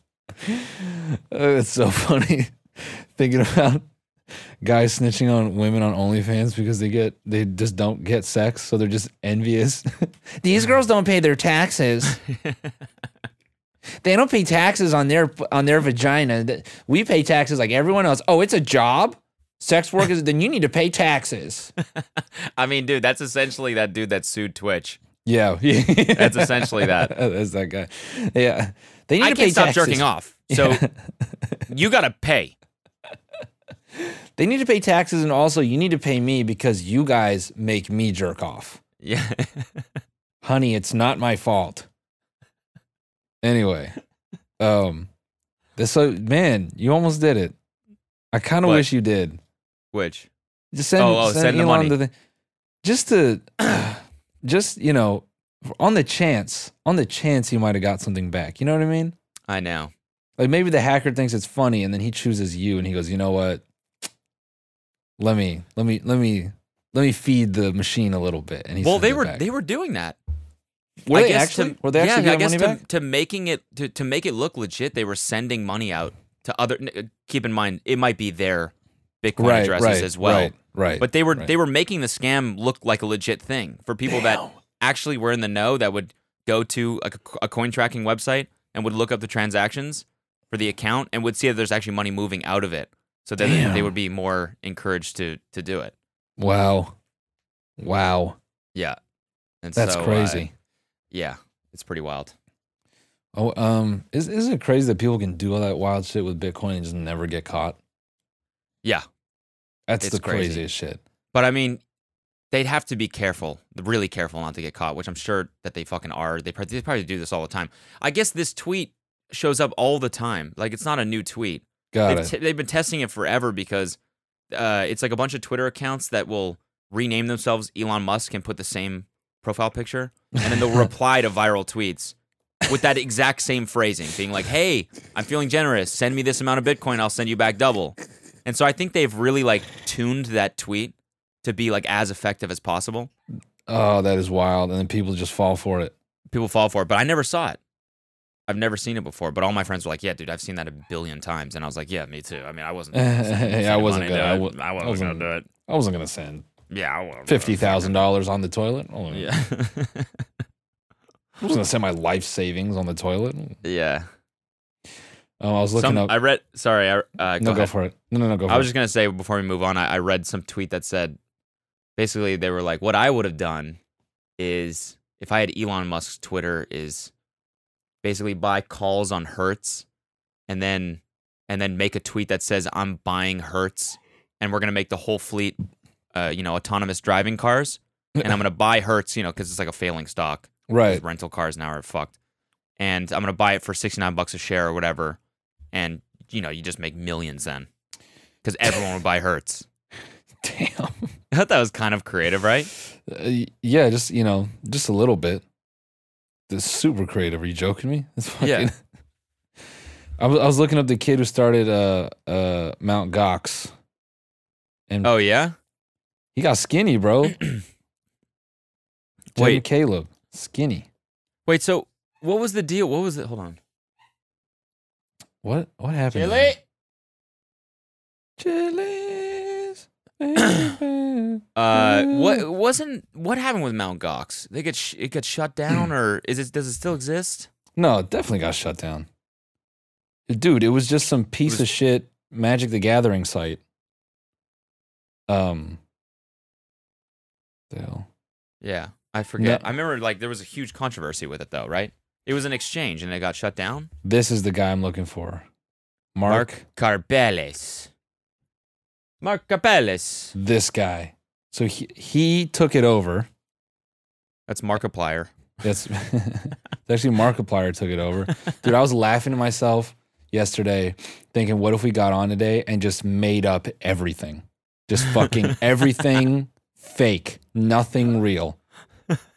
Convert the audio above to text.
Oh, it's so funny thinking about guys snitching on women on OnlyFans because they get they just don't get sex, so they're just envious. These girls don't pay their taxes. they don't pay taxes on their on their vagina. Th- We pay taxes like everyone else. Oh, it's a job. Sex work is then you need to pay taxes. I mean, dude, that's essentially that dude that sued Twitch. Yeah, That's essentially that. That's that guy. Yeah, they need I to pay can't stop taxes. jerking off, so you gotta pay. They need to pay taxes, and also you need to pay me because you guys make me jerk off. Yeah. honey, it's not my fault. Anyway, um, this so man, you almost did it. I kind of What? wish you did. Which? Just send, Oh, oh, send, send the Elon money. the thing. just to just you know on the chance on the chance he might have got something back you know what i mean I know. like maybe the hacker thinks it's funny and then he chooses you and he goes you know what let me let me let me let me feed the machine a little bit and he Well, sends they it were back. they were doing that. were I they guess to- actually were they actually yeah, I getting guess money to, back to making it to, to make it look legit, they were sending money out to other. n- uh, Keep in mind, it might be their Bitcoin right addresses right as well. right right But they were right. they were making the scam look like a legit thing for people that actually were in the know that would go to a, c- a coin tracking website and would look up the transactions for the account and would see that there's actually money moving out of it. So then they- they Damn. would be more encouraged to to do it. wow wow Yeah, and that's so, uh, crazy yeah, it's pretty wild. oh um is, isn't it crazy that people can do all that wild shit with bitcoin and just never get caught Yeah, that's It's the crazy. craziest shit But I mean, they'd have to be careful, really careful not to get caught, which I'm sure that they fucking are. They probably, they probably do this all the time. I guess this tweet shows up all the time. Like it's not a new tweet. got they've, it t- they've been testing it forever because uh, it's like a bunch of Twitter accounts that will rename themselves Elon Musk and put the same profile picture, and then they'll reply to viral tweets with that exact same phrasing, being like, "Hey, I'm feeling generous. Send me this amount of Bitcoin. I'll send you back double." And so I think they've really like tuned that tweet to be like as effective as possible. Oh, that is wild. And then people just fall for it. People fall for it, but I never saw it. I've never seen it before, but all my friends were like, "Yeah, dude, I've seen that a billion times," and I was like, "Yeah, me too." I mean, I wasn't. yeah, I wasn't gonna. I, I, w- I I wasn't wasn't, gonna do it. I wasn't gonna send Yeah, I wasn't fifty thousand dollars on the toilet. Oh, yeah. Yeah, I was gonna send my life savings on the toilet. yeah. Oh, I was looking Some- up. I read. Sorry, I uh, go no, go ahead. for it. No, no, no, go for I was it. just gonna say before we move on, I, I read some tweet that said basically they were like, "What I would have done is if I had Elon Musk's Twitter is basically buy calls on Hertz, and then and then make a tweet that says I'm buying Hertz, and we're gonna make the whole fleet, uh, you know, autonomous driving cars, and I'm gonna buy Hertz, you know, because it's like a failing stock." 'cause right. rental cars now are fucked. And I'm gonna buy it for sixty nine bucks a share or whatever, and you know you just make millions then, because everyone would buy Hertz. Damn. I thought that was kind of creative, right? Uh, y- yeah, just you know, just a little bit. This is super creative. Are you joking me? It's fucking. Yeah. I was I was looking up the kid who started uh uh Mount Gox, and Oh yeah. he got skinny, bro. Wait, Wait. Caleb, skinny. Wait. So what was the deal? What was it? Hold on. What what happened? to Chili? him? Chili's. baby. Uh, Uh. what wasn't what happened with Mount Gox? They get sh- it got shut down, or is it? Does it still exist? no, it definitely got shut down. Dude, it was just some piece was- of shit Magic the Gathering site. Um. The hell? Yeah, I forget. I remember like there was a huge controversy with it though, right? It was an exchange and it got shut down. This is the guy I'm looking for. Mark, Mark Carpeles. Mark Carpeles. this guy. So he he took it over. That's Markiplier. That's it's actually Markiplier took it over. Dude, I was laughing to myself yesterday, thinking, what if we got on today and just made up everything? Just fucking everything fake, nothing real,